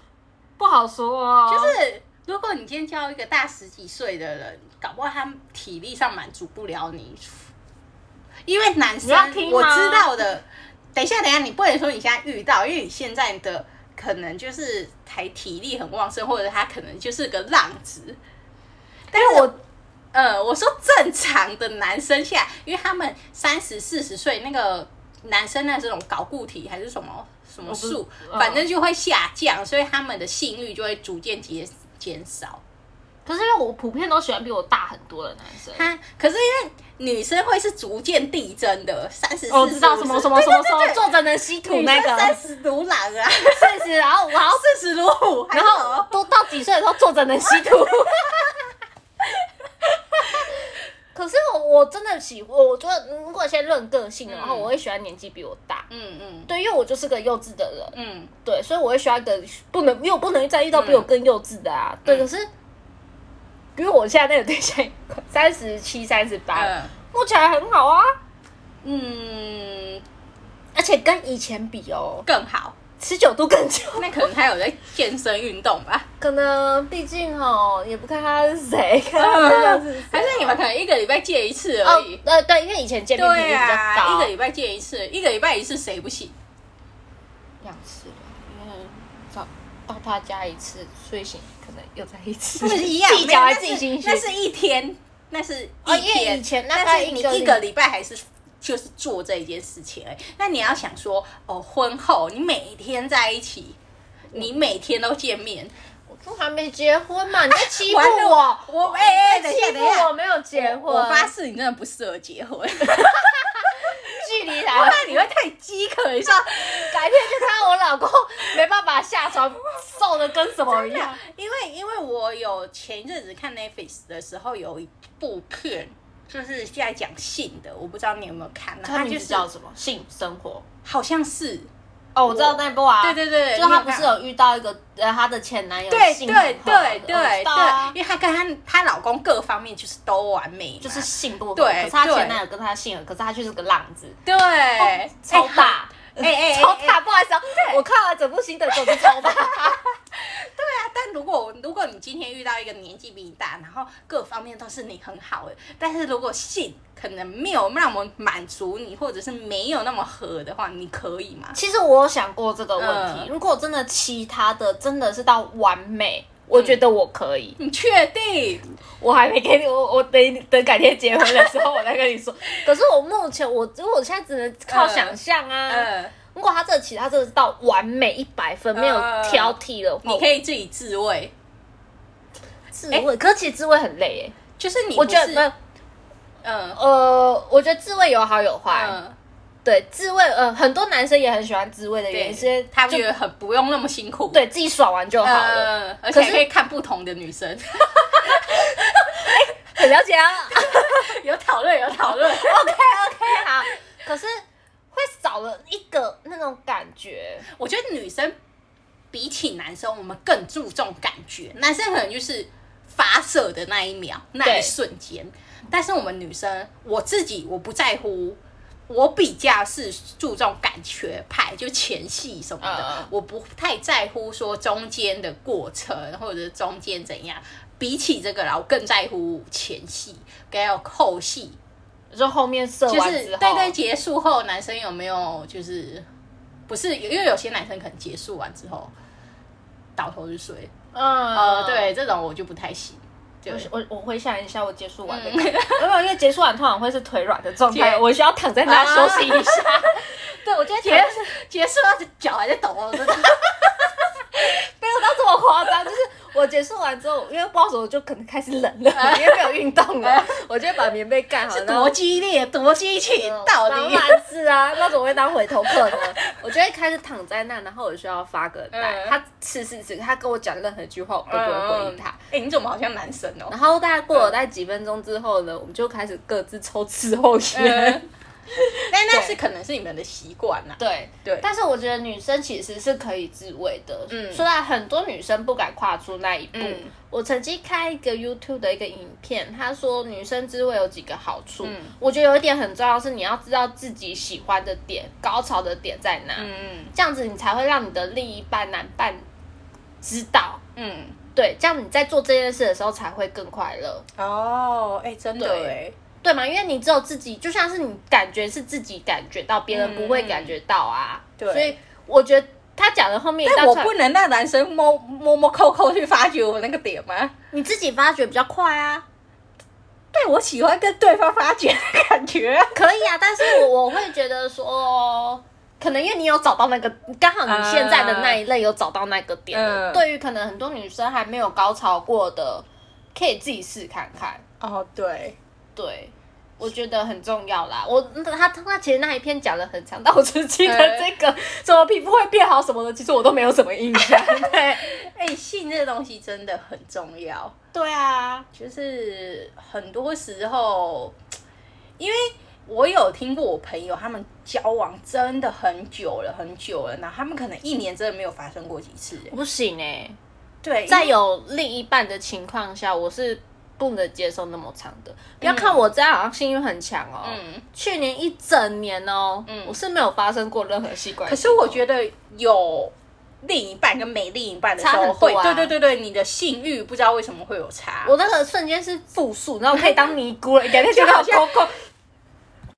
不好说哦，就是如果你今天交一个大十几岁的人，搞不好他体力上满足不了你，因为男生你要听吗我知道的。等一下，等一下，你不能说你现在遇到，因为你现在的可能就是还体力很旺盛，或者他可能就是个浪子。但因为我呃，我说正常的男生下来，因为他们三十四十岁那个男生那这种睾固体还是什么什么我素不，嗯反正就会下降，所以他们的性欲就会逐渐减减少。可是因为我普遍都喜欢比我大很多的男生。他可是因为女生会是逐渐递增的，三十四哦我知道什么什么什么什么坐着能吸土那三个，十独狼啊，四十，然后然后四十如虎，还然哦有后都到几岁的时候坐着能吸土。 可是我我真的喜，我我觉得如果先论个性的话，嗯我会喜欢年纪比我大。嗯嗯对，因为我就是个幼稚的人，嗯，对，所以我会需要一个不能，因为我不能再遇到比我更幼稚的啊。嗯对，可是因为我现在那个对象三十七、三十八，嗯目前还很好啊，嗯，而且跟以前比哦，更好。持久度更久。那可能他有在健身运动吧。可能毕竟哦，也不看他 是 谁，看他是谁嗯还是你们可能一个礼拜见一次而哦已。，呃，对，因为以前见面频率对比较啊，一高个，礼拜见一次，一个礼拜一次谁不行？两次了，因嗯为到到他家一次，睡醒可能又在一次，不是一样，自己没有讲还那自己是心虚那。是一天，那是哦一因为天。以前那但大概是一你个一个礼拜还是就是做这一件事情而已。那你要想说，哦，婚后你每天在一起，你每天都见面，我就还没结婚 嘛，你在欺负完了我。我哎哎，等一下欺等负一下我，没有结婚，我发誓你真的不适合结婚， 距离不来然了，你会太饥渴一下。改天就看到我老公没办法下床，瘦的跟什么一 样。因为因为我有前一阵子看 Netflix 的时候有一部片就是现在讲性的，我不知道你有没有看，他他名就字是叫什么？性生活。好像是，哦，我知道那部啊，对对对，就你有她不看是有遇到一个呃她的前男友对性对很好的，对对我知道啊对，因为她跟她她老公各方面就是都完美嘛，就是性不合对可是她对前男友跟她性合，可是她却是个浪子，对、超 大，哎哎哎超大，不好意思哦，我看完整部新的都是超大，哎但如果如果你今天遇到一个年纪比你大，然后各方面都是你很好的，但是如果性可能没有让我满足你，或者是没有那么合的话，你可以吗？其实我有想过这个问题，嗯如果真的其他的真的是到完美，我觉得我可以，你确定？我还没给你，我我等你等改天结婚的时候我再跟你 说。可是我目前我因为我现在只能靠想象啊，嗯、如果他这个其他这个是到完美一百分，没有嗯挑剔的话，你可以自己自慰，自慰，可是其实自慰很累诶、就是你我不觉是得没嗯有呃，我觉得自慰有好有坏，嗯，对自慰呃，很多男生也很喜欢自慰的原因是因为对，他们就觉得很不用那么辛苦，对自己爽完就好了。嗯，而可且是可以看不同的女生，很了解啊有讨论有讨论， ，OK OK 好，啊可是会少了一个那种感觉，我觉得女生比起男生，我们更注重感觉，男生可能就是发射的那一秒、那一瞬间，但是我们女生，我自己我不在乎。我比较是注重感觉派，就前戏什么的，嗯我不太在乎说中间的过程或者中间怎样。比起这个啦，我更在乎前戏，还有后戏，就后面射就完是之后，对对，结束后男生有没有就是不是？因为有些男生可能结束完之后倒头就睡，嗯呃，，对，这种我就不太行。对我，我我回想一下我结束完的嗯感觉，没有，因为结束完通常会是腿软的状 态，对我需要躺在啊那休 息一下。对，我觉得结没有结束了脚还在抖，我真的到这么夸张，就是我结束完之后，因为不知道什么就可能开始冷了， 因为没有运动了，我就会把棉被盖好，哎是然后多激烈，多激情， 到当底然是啊，那怎么会当回头 客呢？我就会开始躺在那，然后我需要发个呆。嗯他此时此刻他跟我讲任何一句话，我都不会回应他。哎、你怎么好像男生哦？然后大概过了大概几分钟之后呢，我们就开始各自抽事后 烟。但嗯那是可能是你们的习惯啊啦。嗯对对但是我觉得女生其实是可以自慰的，嗯虽然很多女生不敢跨出那一步。嗯我曾经看一个 YouTube 的一个影片，他说女生自慰有几个好处，嗯我觉得有一点很重要是你要知道自己喜欢的点、高潮的点在哪，嗯这样子你才会让你的另一半、男伴知道。嗯，对，这样你在做这件事的时候才会更快乐，哦，哎、真的对哎，对吗？因为你只有自己，就像是你感觉是自己感觉到，别人不会感觉到啊。嗯对所以我觉得他讲的后面一大但我串不，能让男生摸摸摸扣扣去发掘我那个点吗？你自己发觉比较快啊。但我喜欢跟对方发觉的感觉。可以啊，但是我我会觉得说，哦可能因为你有找到那个，刚好你现在的那一类有找到那个点了。嗯对于可能很多女生还没有高潮过的，可以自己试看看。哦，对，对，我觉得很重要啦。我他他其实那一篇讲的很长，但我只记得这个、什么皮肤会变好什么的，其实我都没有什么印象。对，哎、性这东西真的很重要，对啊，就是很多时候，因为我有听过我朋友他们交往真的很久了，很久了，然后他们可能一年真的没有发生过几次。哎不行哎、对，在因为有另一半的情况下，我是不能接受那么长的。不要看我这样好像性欲很强哦，嗯，去年一整年哦，嗯我是没有发生过任何性关系。可是我觉得有另一半跟没另一半的时差候很多会，啊对对对对，你的性欲不知道为什么会有差。我那个瞬间是负数，然后我可以当尼姑了，感觉觉得好抠抠。